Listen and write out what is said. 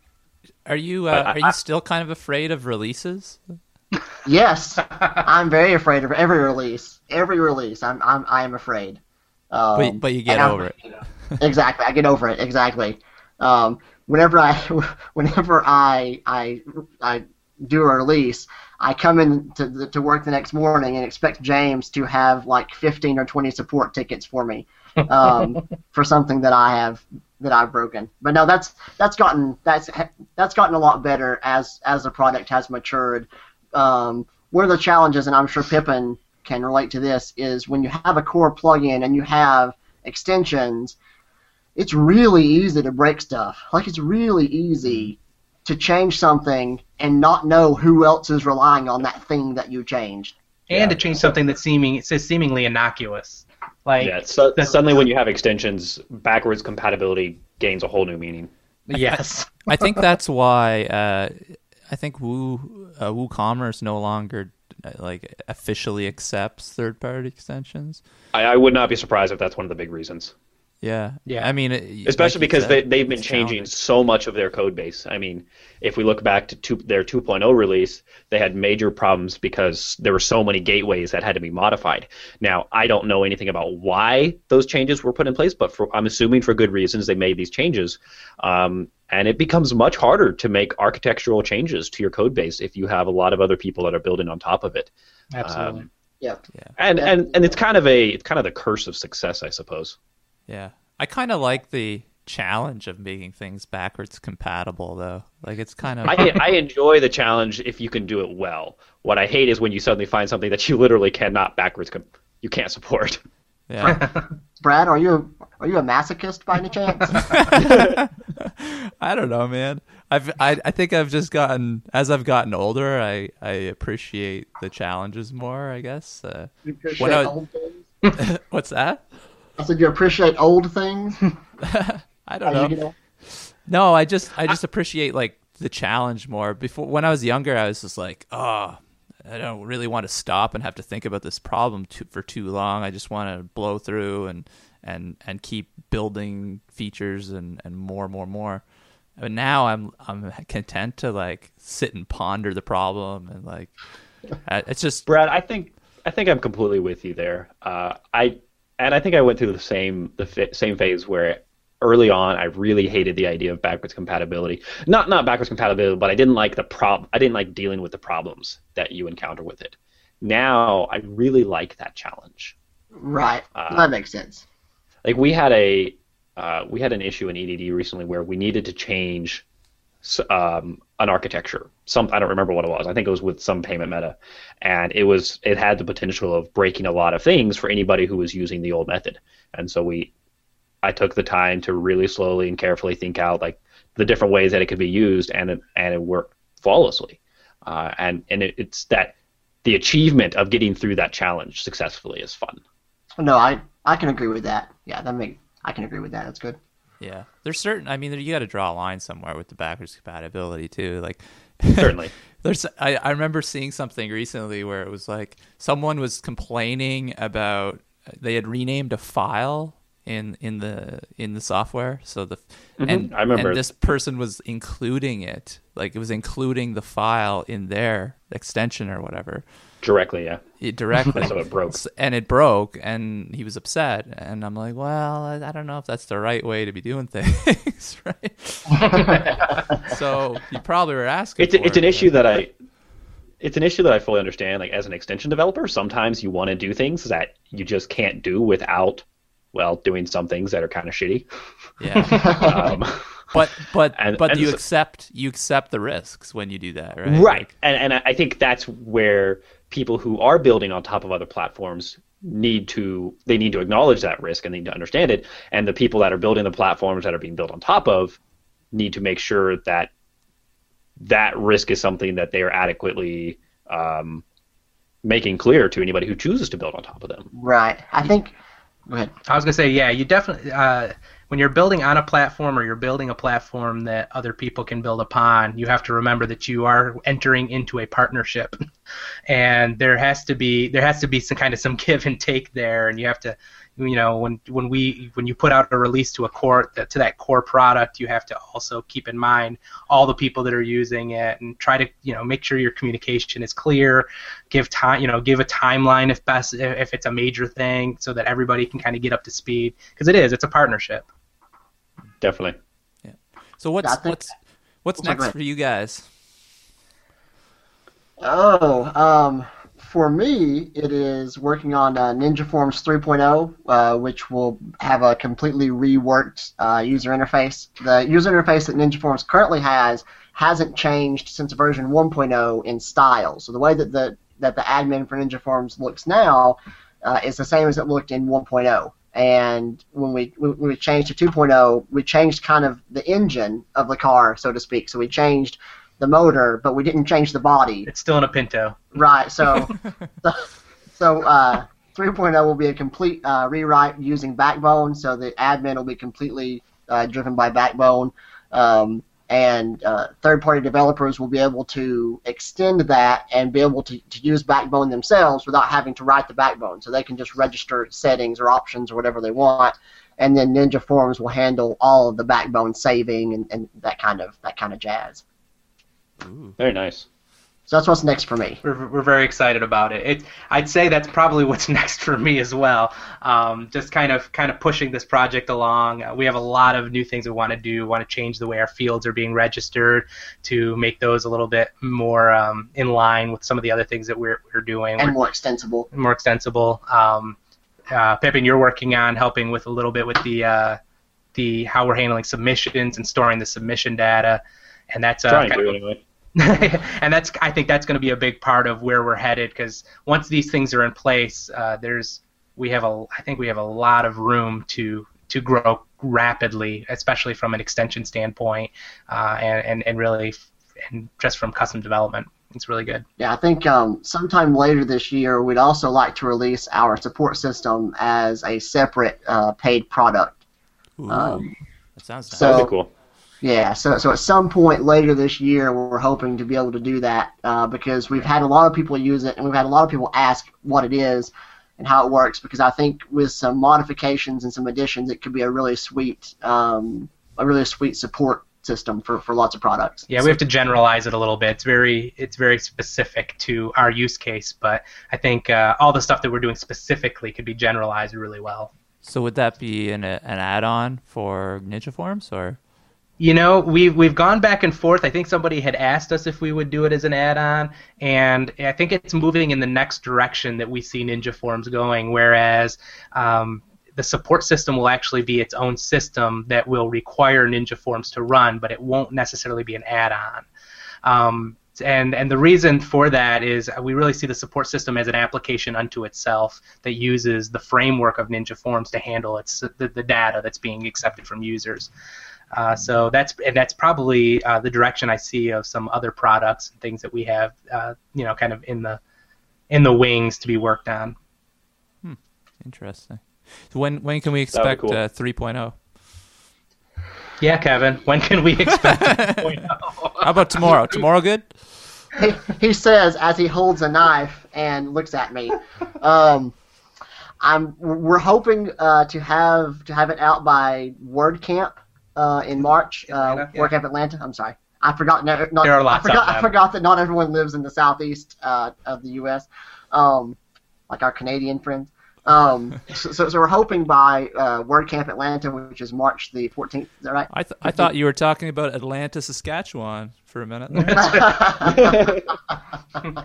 Are you uh, I- are you still kind of afraid of releases? Yes, I'm very afraid of every release. Every release, I'm I'm I am afraid. Um, But but you get and I'm- over it. Exactly. I get over it. Exactly. Um, whenever I, whenever I, I, I do a release, I come in to, to work the next morning and expect James to have like 15 or 20 support tickets for me, um, for something that I have that I've broken. But no, that's that's gotten that's that's gotten a lot better as as the product has matured. Um, one of the challenges, and I'm sure Pippin can relate to this, is when you have a core plugin and you have extensions, it's really easy to break stuff. Like it's really easy to change something and not know who else is relying on that thing that you changed. and to change something that's seeming it says seemingly innocuous. Like yeah, so, the- suddenly when you have extensions, backwards compatibility gains a whole new meaning. yes. I think that's why uh, I think Woo uh, WooCommerce no longer uh, like officially accepts third party extensions. I, I would not be surprised if that's one of the big reasons. Yeah. Yeah. I mean, it- especially like because said, they, they've been changing challenging. so much of their code base. I mean, if we look back to two, their 2.0 release, they had major problems because there were so many gateways that had to be modified. Now, I don't know anything about why those changes were put in place, but for, I'm assuming for good reasons they made these changes. Um, and it becomes much harder to make architectural changes to your code base if you have a lot of other people that are building on top of it. Absolutely. Um, Yeah. And, and, and it's kind of a it's kind of the curse of success, I suppose. Yeah. I kind of like the challenge of making things backwards compatible, though. Like, it's kind of. I, I enjoy the challenge if you can do it well. What I hate is when you suddenly find something that you literally cannot backwards com- you can't support. yeah. Brad, are you are you a masochist by any chance? I don't know, man. I've I, I think I've just gotten as I've gotten older, I I appreciate the challenges more. I guess. Uh, You appreciate When I old things? what's that? I said you appreciate old things. I don't know. you gonna- No, I just I just appreciate like the challenge more. Before when I was younger, I was just like, oh, I don't really want to stop and have to think about this problem too, for too long. I just want to blow through and and and keep building features and and more, more, more. But now I'm I'm content to like sit and ponder the problem and like it's just Brad, I think I think I'm completely with you there. Uh, I and I think I went through the same the fa- same phase where early on I really hated the idea of backwards compatibility. Not not backwards compatibility, but I didn't like the prob I didn't like dealing with the problems that you encounter with it. Now I really like that challenge. Right. Uh, that makes sense. like we had a uh, we had an issue in EDD recently where we needed to change um, an architecture. Some I don't remember what it was. I think it was with some payment meta, and it was it had the potential of breaking a lot of things for anybody who was using the old method. And so we, I took the time to really slowly and carefully think out like the different ways that it could be used, and it, and it worked flawlessly. Uh, and and it, it's that the achievement of getting through that challenge successfully is fun. No, I I can agree with that. Yeah, that make I can agree with that. That's good. Yeah. There's certain I mean you got to draw a line somewhere with the backwards compatibility too. Like Certainly. There's I, I remember seeing something recently where it was like someone was complaining about they had renamed a file in in the in the software so the mm-hmm. and I remember. and this person was including it like it was including the file in their extension or whatever Directly, yeah. it directly So it broke. And it broke and he was upset and i'm like well i, I don't know if that's the right way to be doing things right so you probably were asking It's it's an it, issue that I it's an issue that I fully understand. Like as an extension developer, sometimes you want to do things that you just can't do without well doing some things that are kind of shitty. yeah Um, but but And- but and you so- accept you accept the risks when you do that right right, and and I think that's where people who are building on top of other platforms need to they need to acknowledge that risk and they need to understand it. And the people that are building the platforms that are being built on top of need to make sure that that risk is something that they are adequately um, making clear to anybody who chooses to build on top of them. Right. I think. Go ahead. I was gonna say, yeah, you definitely uh, when you're building on a platform or you're building a platform that other people can build upon, you have to remember that you are entering into a partnership, and there has to be there has to be some kind of some give and take there, and you have to, you know, when when we when you put out a release to a core to that core product, you have to also keep in mind all the people that are using it and try to you know make sure your communication is clear. Give time you know give a timeline if best if it's a major thing so that everybody can kind of get up to speed. Because it is it's a partnership Definitely. Yeah. So what's I think- what's what's Sorry, go next for you guys Oh, um, for me, it is working on uh, Ninja Forms 3.0, uh, which will have a completely reworked uh, user interface. The user interface that Ninja Forms currently has hasn't changed since version 1.0 in style. So the way that the that the admin for Ninja Forms looks now uh, is the same as it looked in 1.0. And when we when we changed to 2.0, we changed kind of the engine of the car, so to speak. So we changed the motor, but we didn't change the body. it's still in a pinto Right. So, so, so uh, 3.0 will be a complete uh, rewrite using Backbone. So the admin will be completely uh, driven by Backbone, um, and uh, third-party developers will be able to extend that and be able to, to use Backbone themselves without having to write the Backbone. So they can just register settings or options or whatever they want and then Ninja Forms will handle all of the backbone saving and, and that kind of that kind of jazz. Very nice. So that's what's next for me. We're, we're very excited about it. it. I'd say that's probably what's next for me as well. Um, just kind of kind of pushing this project along. Uh, we have a lot of new things we want to do. We want to change the way our fields are being registered to make those a little bit more um, in line with some of the other things that we're, we're doing. And We're- more extensible. more extensible. Um, uh, Pippin, you're working on helping with a little bit with the uh, the how we're handling submissions and storing the submission data, and that's uh, Trying kind to of- anyway. and that's I think that's going to be a big part of where we're headed because once these things are in place, uh, there's we have a I think we have a lot of room to to grow rapidly, especially from an extension standpoint, uh, and, and and really f- and just from custom development. It's really good. Yeah, I think um, sometime later this year, we'd also like to release our support system as a separate uh, paid product. Ooh, Um, that sounds nice. so- That'd be cool. Yeah, so so at some point later this year, we're hoping to be able to do that uh, because we've had a lot of people use it, and we've had a lot of people ask what it is and how it works. Because I think with some modifications and some additions, it could be a really sweet, um, a really sweet support system for, for lots of products. Yeah, we have to generalize it a little bit. It's very it's very specific to our use case, but I think uh, all the stuff that we're doing specifically could be generalized really well. So would that be an, an add-on for Ninja Forms or? You know, we've we've gone back and forth. I think somebody had asked us if we would do it as an add-on, and I think it's moving in the next direction that we see Ninja Forms going. Whereas um, the support system will actually be its own system that will require Ninja Forms to run, but it won't necessarily be an add-on. Um, and and the reason for that is we really see the support system as an application unto itself that uses the framework of Ninja Forms to handle its the, the data that's being accepted from users. Uh, so that's and that's probably uh, the direction I see of some other products and things that we have, uh, you know, kind of in the in the wings to be worked on. Hmm. Interesting. So when when can we expect would be cool. uh, 3.0? Yeah, Kevin, when can we expect? 3.0? How about tomorrow? tomorrow good? he, he says as he holds a knife and looks at me. Um, I'm we're hoping uh, to have to have it out by WordCamp uh, in March. Uh, Atlanta, yeah. WordCamp Atlanta. I'm sorry. I forgot. No, not, There are I forgot, I forgot that not everyone lives in the southeast uh, of the U.S. Um, like our Canadian friends. Um, so, so, so we're hoping by uh, WordCamp Atlanta, which is March the 14th. Is that right? I th- I thought you were talking about Atlanta, Saskatchewan for a minute.